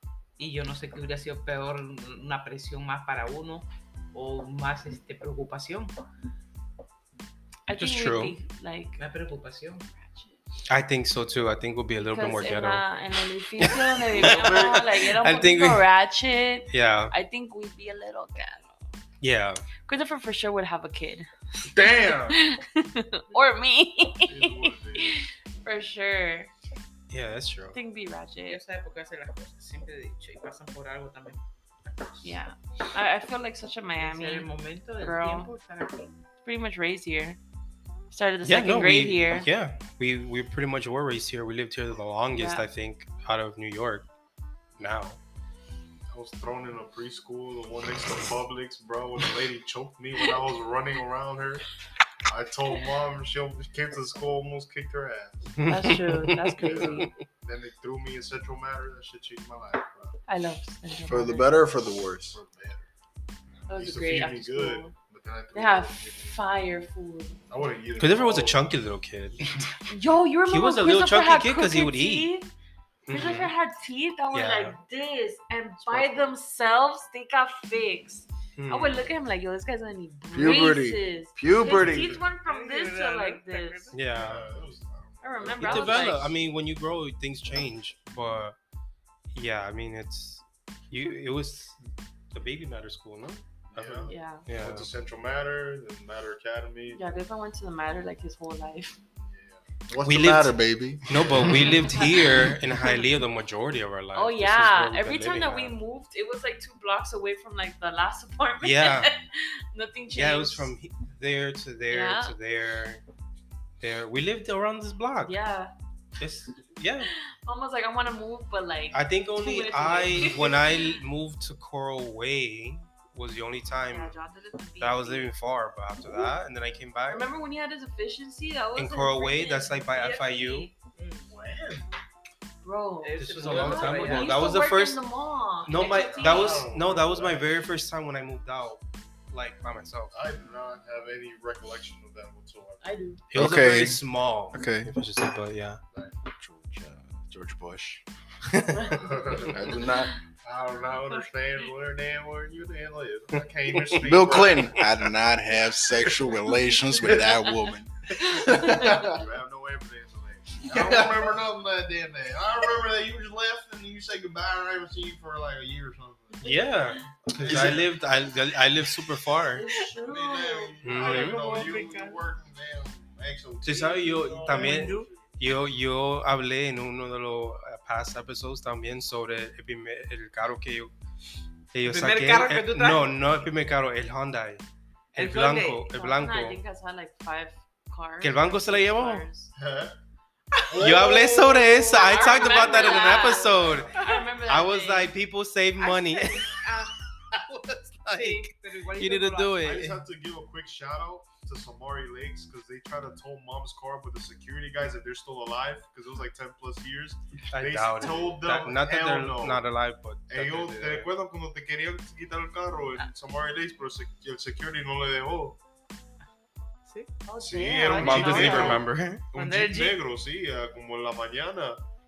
Y yo no sé qué hubiera sido peor, una presión más para uno o más este, preocupación. I Which is think we true. think, like Una preocupación. ratchet. I think so too. I think we'll be a little bit more 'Cause en, ghetto. la- en el edificio donde vivíamos, like, era I un think poquito we- ratchet. Yeah, I think we'd be a little ghetto. yeah. Christopher for sure would have a kid. Damn. or me. It would be. for sure. Yeah, that's true. I think be ratchet. Ella sabe por qué hace las cosas, siempre he dicho, y pasan por algo también. Yeah. I, I feel like such a Es Miami. el momento del girl. tiempo estar aquí. Pretty much raised here. Started the yeah, second no, grade we, here. Yeah, we we pretty much were raised here. We lived here the longest, Yeah. I think, out of New York. Now, I was thrown in a preschool, the one next to Publix, bro, when the lady choked me when I was running around her. I told mom she almost came to school, almost kicked her ass. That's true. That's Yeah. crazy. Then they threw me in Central Matter. That shit changed my life, bro. I love For the better or for the worse? For better. That was Used a to great feed me after school. good, but then I threw They have away everything. fire food. I wouldn't eat it. Christopher was a Oh, chunky little kid. Yo, you remember was when a little Christopher chunky had kid 'cause he crooked would eat. teeth? Christopher Mhm. had teeth that were Yeah. like this, and by Sparkle. themselves they got fixed. I Mm. would look at him like, yo, this guy's gonna need Puberty. braces. His Puberty. teeth went from this to like this. Yeah, yeah, it was- I remember. you I was develop. like, I mean, when you grow, things change. But yeah, I mean, it's you. It was the baby matter school, no? Yeah. yeah. Yeah. Went to Central Matter, then Matter Academy. Yeah, Griffin went to the matter like his whole life. What's We the lived- matter, baby? No, but we lived here in Hialeah the majority of our life. oh This is yeah, where we've every been time that we living moved, it was like two blocks away from like the last apartment. Yeah. nothing changed. at. Yeah, it was from he- there to there Yeah. to there. There, we lived around this block. Yeah, It's- yeah. almost like I want to move, but like I think Two only minutes I, away. when I moved to Coral Way, was the only yeah, time Jonathan didn't that I was leave. living far. But after that, and then I came back. Remember when he had his efficiency? That was In Coral Way, freaking that's like by DFE. mm, Bro. This was a long time He ago. used That to was the work in first- the mall. No, my XOTL. that was no, that was my very first time when I moved out, like by myself. I do not have any recollection of that whatsoever. I do. It was a Okay. very small. Okay. If I should say, but yeah. George, uh, George Bush. I I do not. do not understand where damn where you damn live. I can't even speak. Bill bro. Clinton. I do not have sexual relations with that woman. You have no evidence of that. I don't remember nothing that damn day. I remember that you just left and you said goodbye and I haven't seen you for like a year or something. Yeah, 'cause Is I it- lived I, I lived super far. It's I true. mean, damn, I didn't know you were working damn XOT. Tú sabes, yo You know, también- you- Yo yo hablé en uno de los eh, past episodes también sobre el primer el carro que yo que yo ¿El primer saqué. carro que Eh, tú traes? no, no el primer carro, el Hyundai, el, El blanco, el Jonathan, I think blanco. has had like five cars. Que el banco se la llevó. Cars. Huh? Yo hablé sobre eso. I I talked about that in an remember that. episode. I remember that. I was thing. like, people save money. Sí, like, pero igual you need to do I it. just have to give a quick shout out to Samari Lakes because they tried to tow mom's car with the security guys if they're still alive because it was like 10 plus years. I they doubt it. told That- them, not that hell they're no. not alive, but that Hey, yo, they- ¿te recuerdas cuando te querían quitar el carro Ah. en Samari Lakes, pero sec- el security no le dejó? Sí. Oh, Sí, damn, era I un Mom doesn't didn't Chicago. know even that. remember. Un Mandé el jeep jeep. negro, sí, ah, como en la mañana.